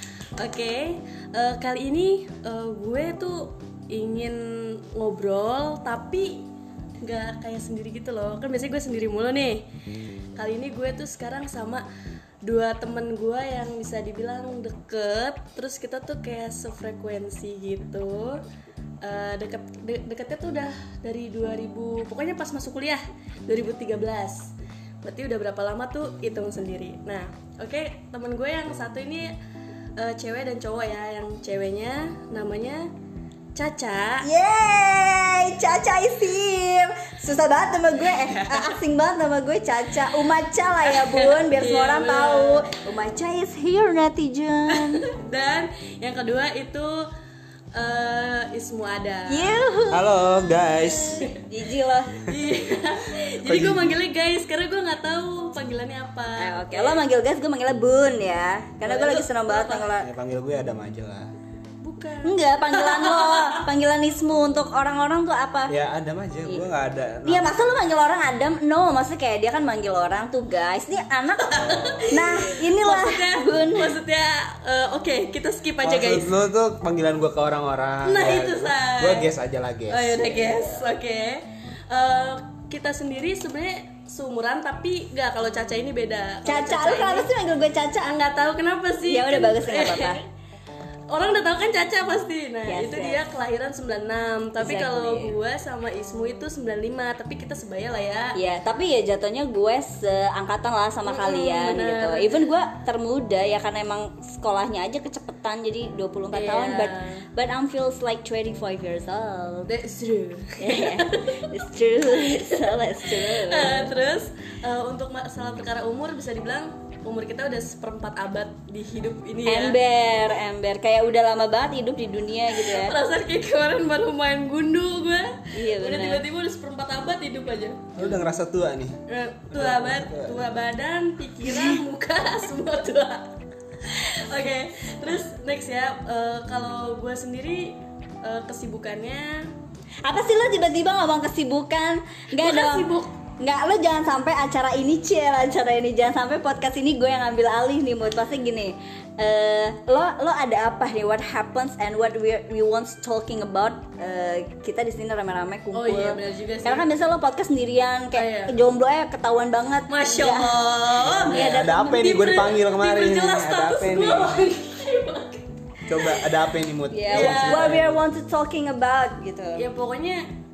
Oke, eh, kali ini eh, gue tuh ingin ngobrol tapi nggak kayak sendiri gitu loh. Kan biasanya gue sendiri mulu nih. Kali ini gue tuh sekarang sama dua temen gue yang bisa dibilang deket. Terus kita tuh kayak sefrekuensi gitu. Eh, deket de- deketnya tuh udah dari 2000 pokoknya pas masuk kuliah 2013 Berarti udah berapa lama tuh hitung sendiri. Nah, oke temen gue yang satu ini eh, cewek dan cowok ya. Yang ceweknya namanya Caca. Yeay, Caca Isim Susah banget nama gue, eh asing banget nama gue Caca Umaca lah ya bun, biar semua Iya, orang bener. tahu Umaca is here netizen Dan yang kedua itu eh Ismu Ada. Yuhu, Halo guys, jijik loh Jadi gue manggilnya guys karena gue nggak tahu panggilannya apa. Eh, Oke, lo manggil guys, gue manggilnya bun ya Karena gue Boleh, lagi lu seneng banget manggil lo yang panggil gue ada majalah. Bukan. Enggak, panggilan lo, panggilan ismu untuk orang-orang tuh apa? Ya ada aja, gue nggak ada. Iya masa lu manggil orang Adam? No, maksudnya kayak dia kan manggil orang tuh guys Ini anak Nah inilah Maksudnya, bun maksudnya eh, oke kita skip aja Maksud guys. lu tuh panggilan gue ke orang-orang. Nah, itu, Shay. Gue guess aja lah guess. Oh yaudah guys, oke. Eh, kita sendiri sebenarnya seumuran tapi nggak kalau Caca ini beda. Kalau Caca, lu kenapa ini- sih manggil gue Caca? Ah, nggak tahu kenapa sih. Ya udah, Kan- bagus, nggak apa-apa. Orang udah tahu kan Caca pasti. Nah, Yes, itu yes. dia kelahiran 96. Tapi Exactly. kalau gua sama Ismu itu 95, tapi kita sebaya lah ya. Ya, tapi ya jatuhnya gue seangkatan lah sama kalian bener. gitu. Even gue termuda ya karena emang sekolahnya aja kecepetan jadi Iya. 24 tahun but but I'm feels like 25 years old. That's true. Yeah, it's true. So it's true. Eh, terus eh, untuk masalah perkara umur bisa dibilang umur kita udah seperempat abad di hidup ini ya. Ember, ember kayak udah lama banget hidup di dunia gitu ya. Perasaan kayak kemarin baru main gundu gue Iya, Udah benar. tiba-tiba udah seperempat abad hidup aja Lu udah ngerasa tua nih. Eh, Tua banget, tua badan, Iya. pikiran, muka, semua tua Oke, terus next ya Eh, Kalau gue sendiri eh, kesibukannya Apa sih lo tiba-tiba ngomong kesibukan? Enggak Gua kan dong. sibuk. Nggak, lo jangan sampai acara ini cel, acara ini jangan sampai podcast ini gue yang ngambil alih nih mood pasti gini. eh, lo lo ada apa nih? What happens and what we we want talking about? Eh, kita di sini rame-rame kumpul. Oh iya, benar juga sih. Karena kan biasa lo podcast sendirian Oh kayak iya. jomblo ya ketahuan banget. Iya. Masya Nggak. Allah Iya, ada datang. apa nih gue Diper- dipanggil kemarin? diperjelas Ada status apa gue nih? Coba ada apa ini mood? Iya. Ya, what- what we are want to talking about gitu. ya pokoknya